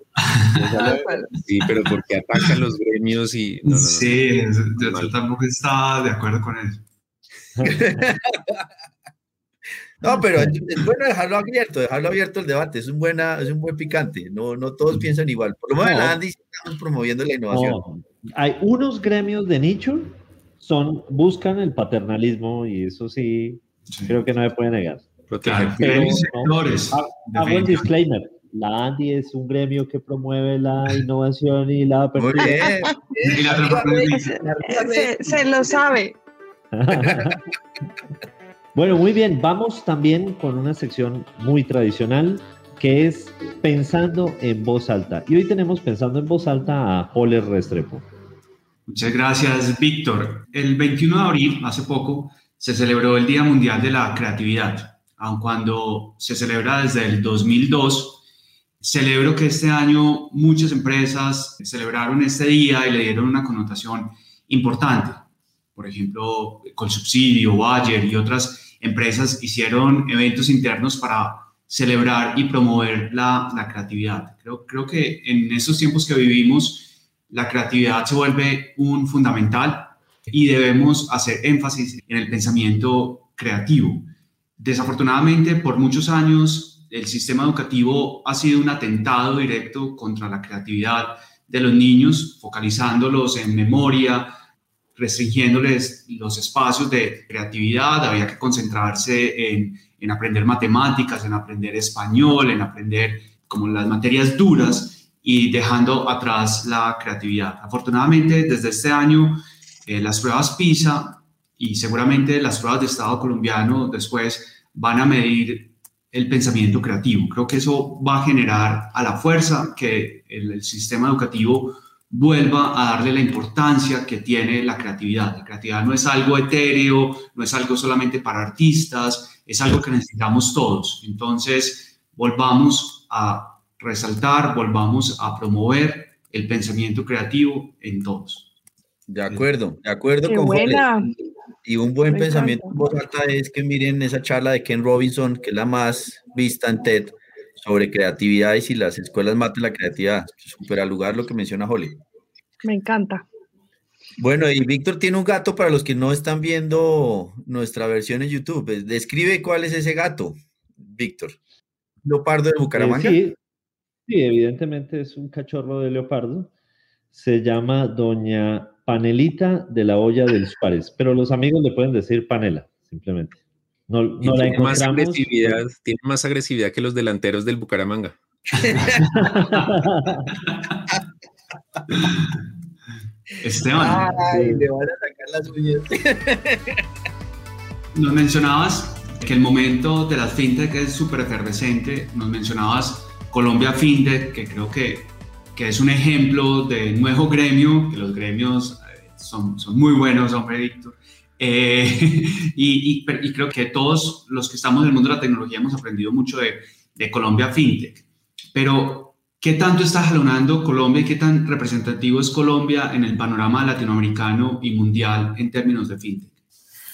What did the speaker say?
sí, pero porque atacan los gremios y... sí, yo, tampoco estaba de acuerdo con eso. No, pero es, bueno dejarlo abierto, dejarlo abierto el debate, es un, buena, es un buen picante, no, no todos piensan igual. Por lo menos en Andy estamos promoviendo la innovación. Hay unos gremios de nicho, son, buscan el paternalismo y eso sí, creo que no me puede negar. Proteger sectores. hago el disclaimer, la Andy es un gremio que promueve la innovación y la apertura. se, se lo sabe. Bueno, muy bien, vamos también con una sección muy tradicional que es Pensando en voz alta. Y hoy tenemos Pensando en voz alta a Holler Restrepo. Muchas gracias, Víctor. El 21 de abril, hace poco, se celebró el Día Mundial de la Creatividad. Aun cuando se celebra desde el 2002, celebro que este año muchas empresas celebraron este día y le dieron una connotación importante. Por ejemplo, con subsidio, Bayer y otras empresas hicieron eventos internos para celebrar y promover la, creatividad. Creo, creo que en estos tiempos que vivimos, la creatividad se vuelve un fundamental y debemos hacer énfasis en el pensamiento creativo. Desafortunadamente, por muchos años, el sistema educativo ha sido un atentado directo contra la creatividad de los niños, focalizándolos en memoria, restringiéndoles los espacios de creatividad, había que concentrarse en, en, aprender matemáticas, en aprender español, en aprender como las materias duras y dejando atrás la creatividad. Afortunadamente, desde este año, eh, las pruebas PISA y seguramente las pruebas de Estado colombiano después van a medir el pensamiento creativo. Creo que eso va a generar a la fuerza que el, el sistema educativo vuelva a darle la importancia que tiene la creatividad. La creatividad no es algo etéreo, no es algo solamente para artistas, es algo que necesitamos todos. Entonces, volvamos a resaltar, volvamos a promover el pensamiento creativo en todos. De acuerdo, de acuerdo con Y un buen pensamiento en voz alta es que miren esa charla de Ken Robinson, que es la más vista en TED, sobre creatividad y si las escuelas matan la creatividad. Super al lugar lo que menciona Holly. Me encanta. Bueno, y Víctor tiene un gato para los que no están viendo nuestra versión en YouTube. Describe cuál es ese gato, Víctor. ¿Leopardo de Bucaramanga? Sí, sí, evidentemente es un cachorro de leopardo. Se llama Doña Panelita de la olla de los pares, pero los amigos le pueden decir Panela, simplemente. No, no la tiene, más agresividad, tiene más agresividad que los delanteros del Bucaramanga. Esteban. Ay, le van a sacar las uñas. nos mencionabas que el momento de las fintech es súper efervescente. Nos mencionabas Colombia FinTech, que creo que, que es un ejemplo de nuevo gremio, que los gremios eh, son, son muy buenos, hombre, Víctor. Eh, y, y, creo que todos los que estamos en el mundo de la tecnología hemos aprendido mucho de, de Colombia FinTech. Pero, ¿qué tanto está jalonando Colombia y qué tan representativo es Colombia en el panorama latinoamericano y mundial en términos de FinTech?